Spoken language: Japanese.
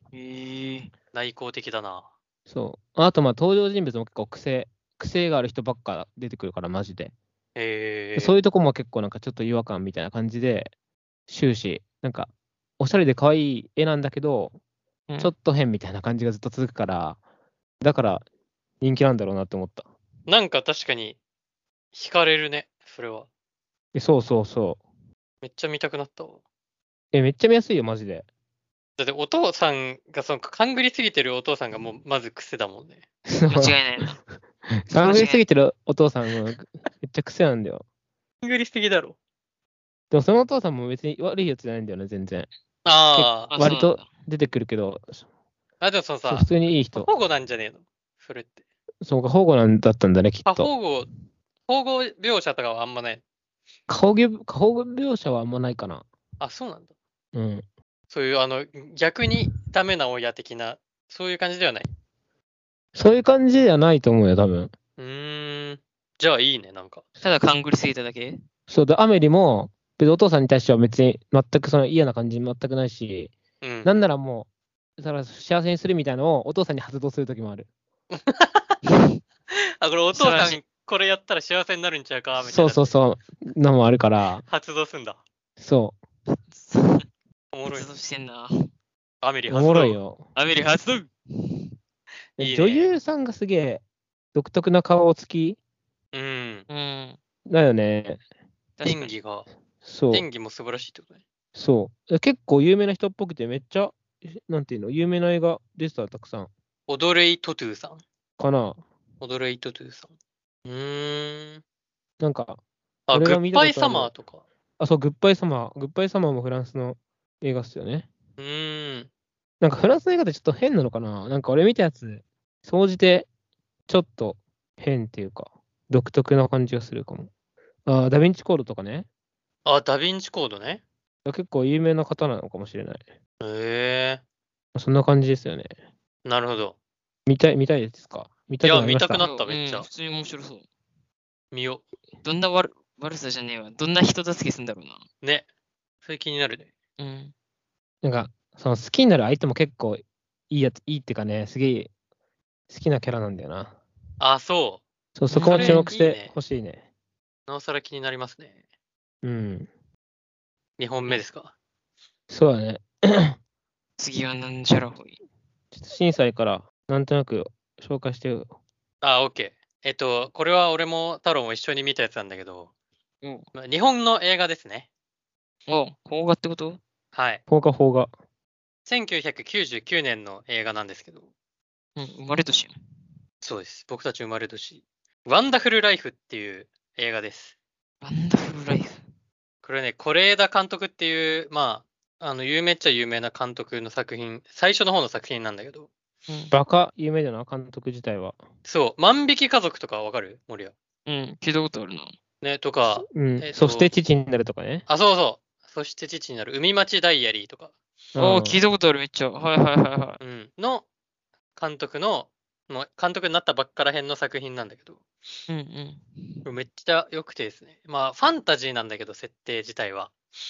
へえ。内向的だな。そう。あと、まあ、登場人物も結構癖、癖がある人ばっか出てくるから、マジで。ええそういうとこも結構なんかちょっと違和感みたいな感じで、終始、なんか、おしゃれで可愛い絵なんだけど、うんちょっと変みたいな感じがずっと続くから、だから人気なんだろうなって思った。なんか確かに、惹かれるね。それは。えそうそうそう。めっちゃ見たくなったわ。え、めっちゃ見やすいよ、マジで。だってお父さんが、その、勘ぐりすぎてるお父さんがもう、まず癖だもんね。間違いない な。寒いすぎてるお父さんはめっちゃ癖なんだよ。勘ぐりすぎだろ。でもそのお父さんも別に悪いやつじゃないんだよね、全然。あああ割そうとなんだ出てくるけど、あ、でもそのそうさ普、通にいい人。保護なんじゃねえのそれって。そうか、保護なんだったんだね、きっあ、と。保護、保護描写とかはあんまない。過保護過保護描写はあんまないかな。あ、そうなんだ。うん。そういう、あの、逆にダメな親的な、そういう感じではない。そういう感じじゃないと思うよ、多分。うーん。じゃあいいね、なんか。ただ勘ぐりすぎただけそうだ、アメリも、別にお父さんに対しては別に全くその嫌な感じ全くないし、うん。なんならもう、だから幸せにするみたいなのをお父さんに発動する時もある。あ、これお父さ素晴らん、これやったら幸せになるんちゃうかみたいそうな。そうそう、のもあるから、発動すんだ。そおもろい発。動してんな。アメリう、発動。おもろい。よ。アメリ発動いいね女優さんがすげえ独特な顔つきうん。うん。だよね。確か演に。技が、そう。演技も素晴らしいってことね。そう。結構有名な人っぽくて、めっちゃ、なんていうの、有名な映画でした、たくさん。オドレイ・トトゥさん。かな。オドレイ・トトゥさん。うーん。なんか、あ、グ俺が見ッたことバあるイ・サマーとか。あ、そう、グッバイ様。グッバイ様もフランスの映画っすよね。うーん。なんかフランスの映画ってちょっと変なのかな。なんか俺見たやつ、総じて、ちょっと変っていうか、独特な感じがするかも。あーダヴィンチコードとかね。あ、ダヴィンチコードね。結構有名な方なのかもしれない。へえそんな感じですよね。なるほど。見たい、見たいですか見たくなりましたいや見たくなっためっちゃうん普通に面白そう。見よどんな悪悪さじゃねえわ。どんな人助けすんだろうう。ね。それ気になるね。な。うん。なんか、その好きになる相手も結構いいやつ、いいっていうかね、すげえ好きなキャラなんだよな。あ、そそう、そこも注目しそれいいてねほしいね。う。なおさら気になりますね。うん。 2本目ですか。そうだね。次はなんちゃらほい。ちょっと震災から、なんとなく紹介してよ。あ、OK。えっと、これは俺も太郎も一緒に見たやつなんだけど、おうまあ日本の映画ですね。おう、邦画ってことはい。放課放課。 1999年の映画なんですけど、うん、生まれ年やん。そうです。僕たち生まれ年。ワンダフルライフっていう映画です。ワンダフルライフ。これね、是枝監督っていう、まあ、あの、有名っちゃ有名な監督の作品、最初の方の作品なんだけど、うバカ有名だな、監督自体は。そう、万引き家族とかわかる森谷。ん、うん、聞いたことあるな。ね、とか、うん。えっとそして父になるとかね。あ、そうそう。そして父になる海町ダイアリーとか、おううん聞いたことある、めっちゃ。はいはいはいはうん、の監督の、もう監督になったばっからへんの作品なんだけど、こい。うんうん。れめっちゃ良くてですね。まあ、ファンタジーなんだけど、設定自体は。